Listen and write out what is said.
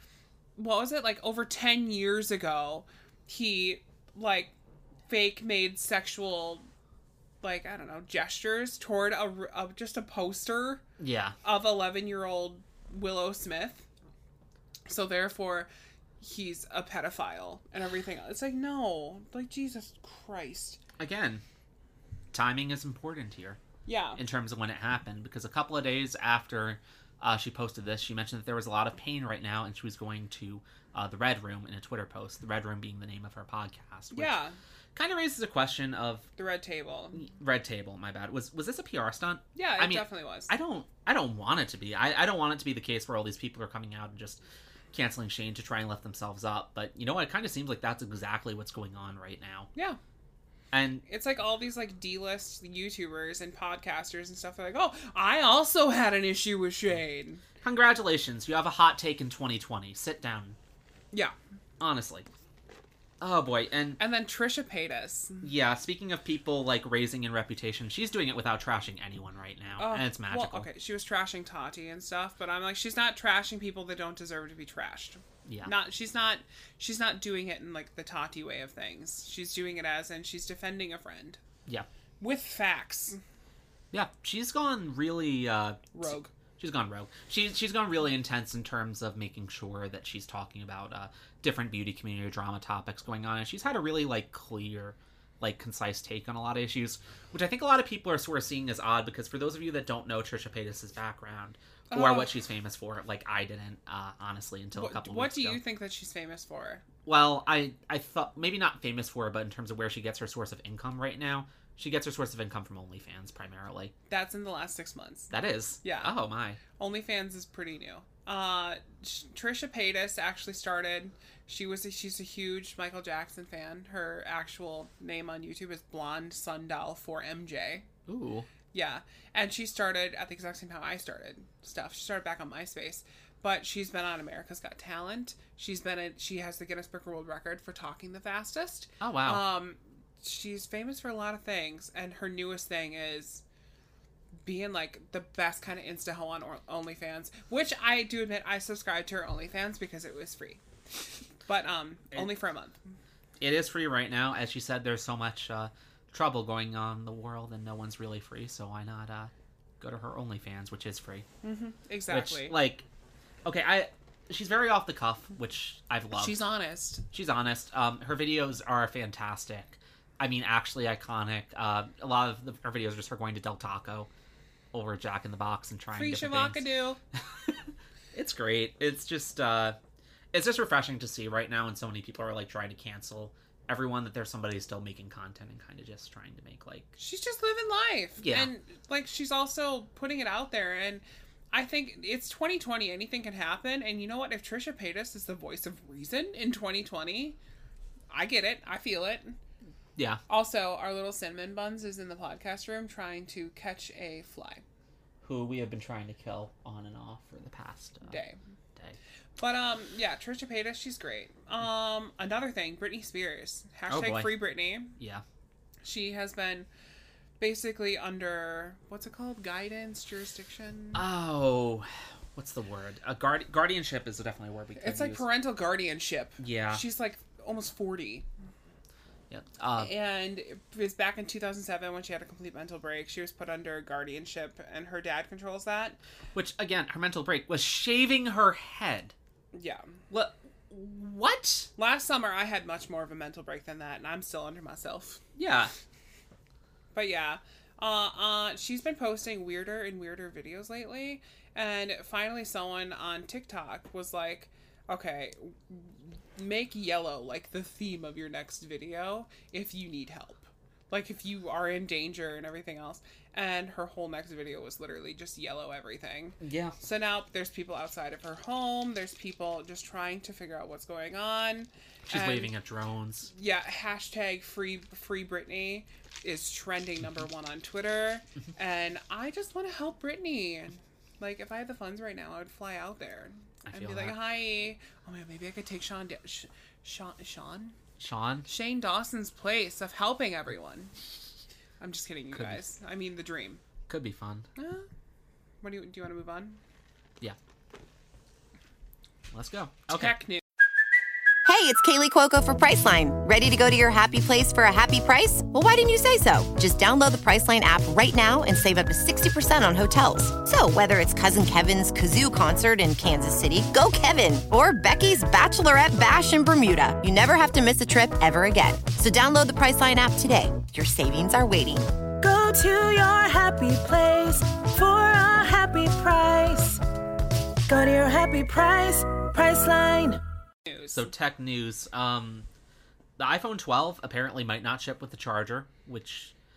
what was it, like over 10 years ago, he, like, fake made sexual, like, I don't know, gestures toward a, a just a poster Yeah. of 11 year old Willow Smith. So therefore, he's a pedophile and everything. It's like, no, like, Jesus Christ. Again, timing is important here Yeah. in terms of when it happened because a couple of days after uh, she posted this, she mentioned that there was a lot of pain right now and she was going to uh, the Red Room in a Twitter post. The Red Room being the name of her podcast. Which Yeah. Kind of raises a question of The red table. Red Table. My bad. Was was this a PR stunt? Yeah, it I mean, definitely was. I don't I don't want it to be. I, I don't want it to be the case where all these people are coming out and just canceling Shane to try and lift themselves up. But you know what? It kind of seems like that's exactly what's going on right now. yeah. And It's like all these like D-list YouTubers and podcasters and stuff. They're like, oh, I also had an issue with Shane. congratulations, you have a hot take in 2020. Sit down. Yeah. Honestly. Oh boy, and And then Trisha Paytas. yeah, speaking of people like raising in reputation, she's doing it without trashing anyone right now, Oh, and it's magical. Well, okay, she was trashing Tati and stuff, but I'm like, she's not trashing people that don't deserve to be trashed. Yeah, Not, she's not, she's not doing it in like the Tati way of things. She's doing it as and she's defending a friend yeah, with facts. yeah. She's gone really uh, Rogue. She's gone rogue. She's she's gone really intense in terms of making sure that she's talking about uh, different beauty community drama topics going on, and she's had a really like clear, like concise take on a lot of issues, which I think a lot of people are sort of seeing as odd because for those of you that don't know Trisha Paytas' background or Oh. what she's famous for, like I didn't uh, honestly until a couple. what do ago. you think that she's famous for? Well, I I thought maybe not famous for, but in terms of where she gets her source of income right now, she gets her source of income from OnlyFans primarily. That's in the last six months. That is, Yeah. Oh my, OnlyFans is pretty new. Uh, Trisha Paytas actually started. She was a, she's a huge Michael Jackson fan. Her actual name on YouTube is Blonde Sundoll for MJ. ooh, Yeah, and she started at the exact same time I started stuff. She started back on MySpace, but she's been on America's Got Talent. She's been in, she has the Guinness Book of World Record for talking the fastest. oh wow. Um, she's famous for a lot of things, and her newest thing is being like the best kind of insta hoe on or- OnlyFans, which I do admit I subscribed to her OnlyFans because it was free, but um, only for a month. it is free right now. As she said, there's so much uh, trouble going on in the world, and no one's really free. So why not uh, go to her OnlyFans, which is free? Mm-hmm, Exactly. Which, like, okay, I she's very off the cuff, which I've loved. she's honest. she's honest. Um, her videos are fantastic. I mean, actually iconic. Uh, a lot of the, her videos are just her going to Del Taco over Jack in the Box and trying Free. Shavakadu. it's great. It's just uh it's just refreshing to see right now and so many people are like trying to cancel everyone that there's somebody still making content and kind of just trying to make like She's just living life. Yeah. And like she's also putting it out there and I think it's 2020. Anything can happen. And you know what? If Trisha Paytas is the voice of reason in 2020, I get it. I feel it. Yeah. Also, our little cinnamon buns is in the podcast room trying to catch a fly Who we have been trying to kill on and off for the past uh, day. day. But um, yeah, Trisha Paytas, she's great. Um, another thing, Britney Spears, Oh, hashtag boy. free Britney. Yeah. She has been basically under what's it called, guidance, jurisdiction. Oh, what's the word? A guard guardianship is definitely a word we can it's like use. parental guardianship. Yeah. She's like almost forty, yeah. Uh, and it was back in two thousand seven when she had a complete mental break. She was put under guardianship, and her dad controls that. which again, her mental break was shaving her head. Yeah. What? What? Last summer, I had much more of a mental break than that, and I'm still under myself. Yeah. But yeah, uh, uh, she's been posting weirder and weirder videos lately, and finally, someone on TikTok was like, "Okay, make yellow like the theme of your next video if you need help." like if you are in danger and everything else. And her whole next video was literally just yellow everything. Yeah. So now there's people outside of her home. There's people just trying to figure out what's going on. She's And- waving at drones. Yeah, hashtag free free Britney is trending number one on Twitter, and I just want to help Britney. Like, if I had the funds right now, I would fly out there I and be like, that. "Hi, oh man, maybe I could take Sean, da- Sh- Sean, Sean, Sean? Shane Dawson's place of helping everyone." I'm just kidding, you Could be. guys. I mean, the dream. Could be fun. Uh, what do you do? You want to move on? Yeah. Let's go. Okay. Tech news. It's Kaley Cuoco for Priceline. Ready to go to your happy place for a happy price? Well, why didn't you say so? Just download the Priceline app right now and save up to 60% on hotels. So, whether it's Cousin Kevin's Kazoo concert in Kansas City, go Kevin, or Becky's Bachelorette Bash in Bermuda, you never have to miss a trip ever again. So, download the Priceline app today. Your savings are waiting. Go to your happy place for a happy price. Go to your happy price, Priceline. News. So tech news. Um, the iPhone 12 apparently might not ship with the charger, which